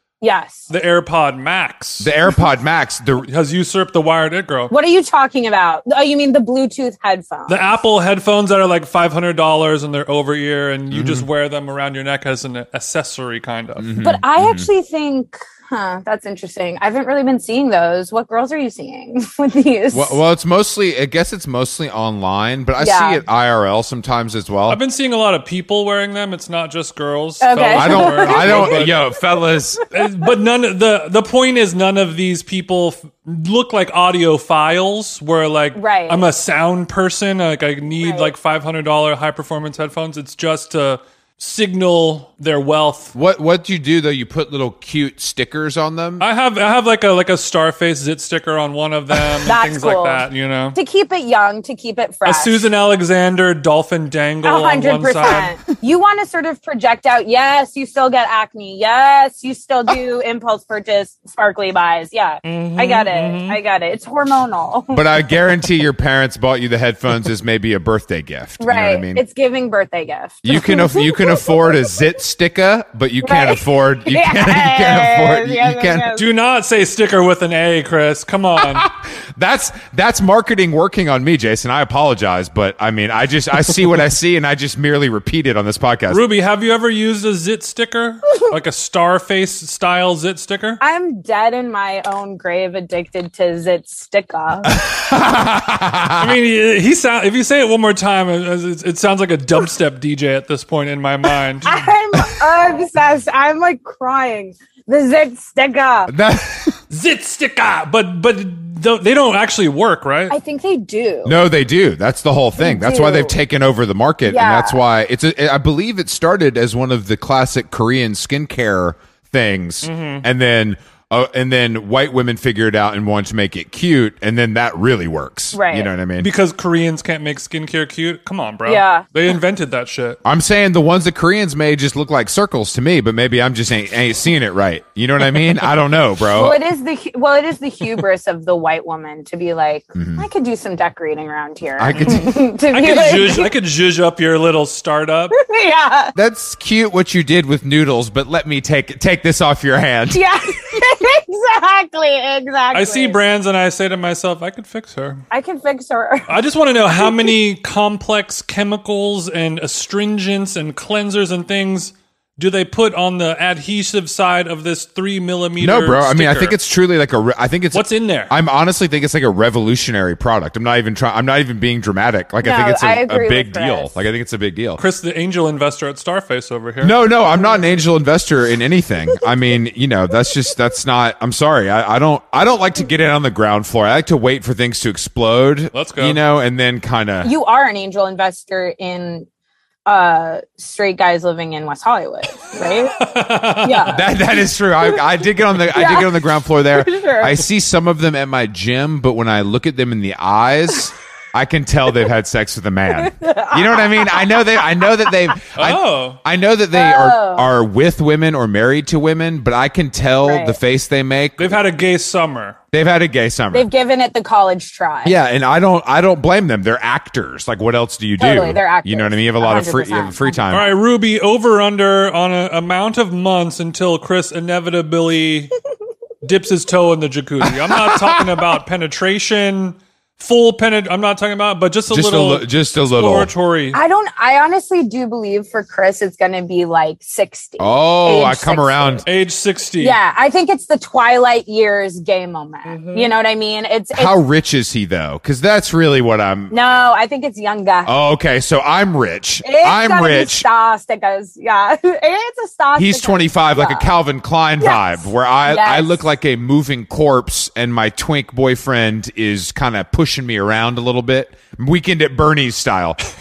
Yes. The AirPod Max the AirPod Max, the has usurped the wired in, girl. What are you talking about? Oh, you mean the Bluetooth headphones? The Apple headphones that are like five hundred dollars and they're over ear, and you Mm-hmm. just wear them around your neck as an accessory, kind of. but mm-hmm. I actually think, huh, that's interesting. I haven't really been seeing those. What girls are you seeing with these? well, well, it's mostly. I guess it's mostly online, but I Yeah. see it IRL sometimes as well. I've been seeing a lot of people wearing them. It's not just girls. Okay. Fellas I are don't. wearing I them, don't. yo, fellas. But, Uh, but none. The the point is, none of these people f- look like audiophiles. Where like, Right. I'm a sound person. Like I need Right. like five hundred dollar high performance headphones. It's just to signal their wealth. What What do you do though? You put little cute stickers on them. I have I have like a like a Starface zit sticker on one of them. and That's things cool. like that. You know. to keep it young, to keep it a fresh. Susan Alexander dolphin dangle on A hundred one side. percent. You want to sort of project out. Yes, you still get acne. Yes, you still do impulse purchase sparkly buys. Yeah, I got it. Mm-hmm. I got it. It's hormonal, but I guarantee your parents bought you the headphones as maybe a birthday gift. You know right? what I mean? It's giving birthday gift. You can aff you can afford a zit sticker, but you can't Right. afford you can't, you Yes, can't afford you, yes, you can't. yes. Do not say sticker with an A, Chris. Come on. That's that's marketing working on me, Jason. I apologize, but I mean, I just I see what I see, and I just merely repeat it on this podcast. Ruby, have you ever used a zit sticker? Like a starface style zit sticker? I'm dead in my own grave, addicted to zit sticker. I mean, he, he sound, if you say it one more time, it, it, it sounds like a dubstep DJ at this point in my mind. I'm obsessed. I'm like crying. The zit sticker. That- zit sticker! But, but th- they don't actually work, right? I think they do. no, they do. That's the whole thing. That's why do. they've taken over the market, Yeah. and that's why it's. A, I believe it started as one of the classic Korean skincare things, Mm-hmm. and then. Uh, and then white women figure it out and want to make it cute, and then that really works. Right. You know what I mean? because Koreans can't make skincare cute? Come on, bro. Yeah. They invented that shit. I'm saying the ones the Koreans made just look like circles to me, but maybe I'm just ain't, ain't seeing it right. You know what I mean? I don't know, Well, bro. it is the hu- well, it is the hubris of the white woman to be like, I could do some decorating around here. Mm-hmm. I could. to be I could, like, zhuzh, I could zhuzh up your little startup. yeah, That's cute what you did with noodles, but let me take take this off your hand. yeah, exactly, exactly. I see brands and I say to myself, I could fix her. I can fix her. I just want to know how many complex chemicals and astringents and cleansers and things do they put on the adhesive side of this three millimeter? No, bro. I mean, I sticker? think it's truly like a. Re- I think it's what's in there. I'm honestly think it's like a revolutionary product. I'm not even trying. I'm not even being dramatic. Like I No, think it's I a- agree a, with big deal. Chris. Like I think it's a big deal. Chris, the angel investor at Starface over here. No, no, I'm not an angel investor in anything. I mean, you know, that's just that's not. I'm sorry, I, I don't. I don't like to get in on the ground floor. I like to wait for things to explode. Let's go. You know, and then kind of. You are an angel investor in uh straight guys living in West Hollywood, right? yeah. That that is true. I, I did get on the I did get on the ground floor there. sure. I see some of them at my gym, but when I look at them in the eyes. I can tell they've had sex with a man. You know what I mean? I know they. I know that they've. I- Oh. I know that they Oh. are are with women or married to women, but I can tell Right. the face they make. They've had a gay summer. They've had a gay summer. They've given it the college try. Yeah, and I don't I don't blame them. They're actors. Like what else do you do? Totally, they're actors. You know what I mean? You have a lot of free you have 100%. free time. All right, Ruby, over under on an amount of months until Chris inevitably dips his toe in the jacuzzi. I'm not talking about penetration, full penetration. I'm not talking about, but just a Just a little, li- just a little. exploratory. I don't. I honestly do believe for Chris, it's going to be like sixty. Oh, Age I come 60. around. Age 60. Yeah, I think it's the twilight years gay moment. Mm-hmm. You know what I mean? It's, it's How rich is he though? Cuz that's really what I'm no, I think it's younger. Oh, okay. So I'm rich. It's I'm gotta be rich. Star stickers. Yeah. It's a star He's sticker. 25 like a Calvin Klein Yes. vibe where I I Yes. look like a moving corpse and my twink boyfriend is kind of pushing me around a little bit. Weekend at Bernie's style.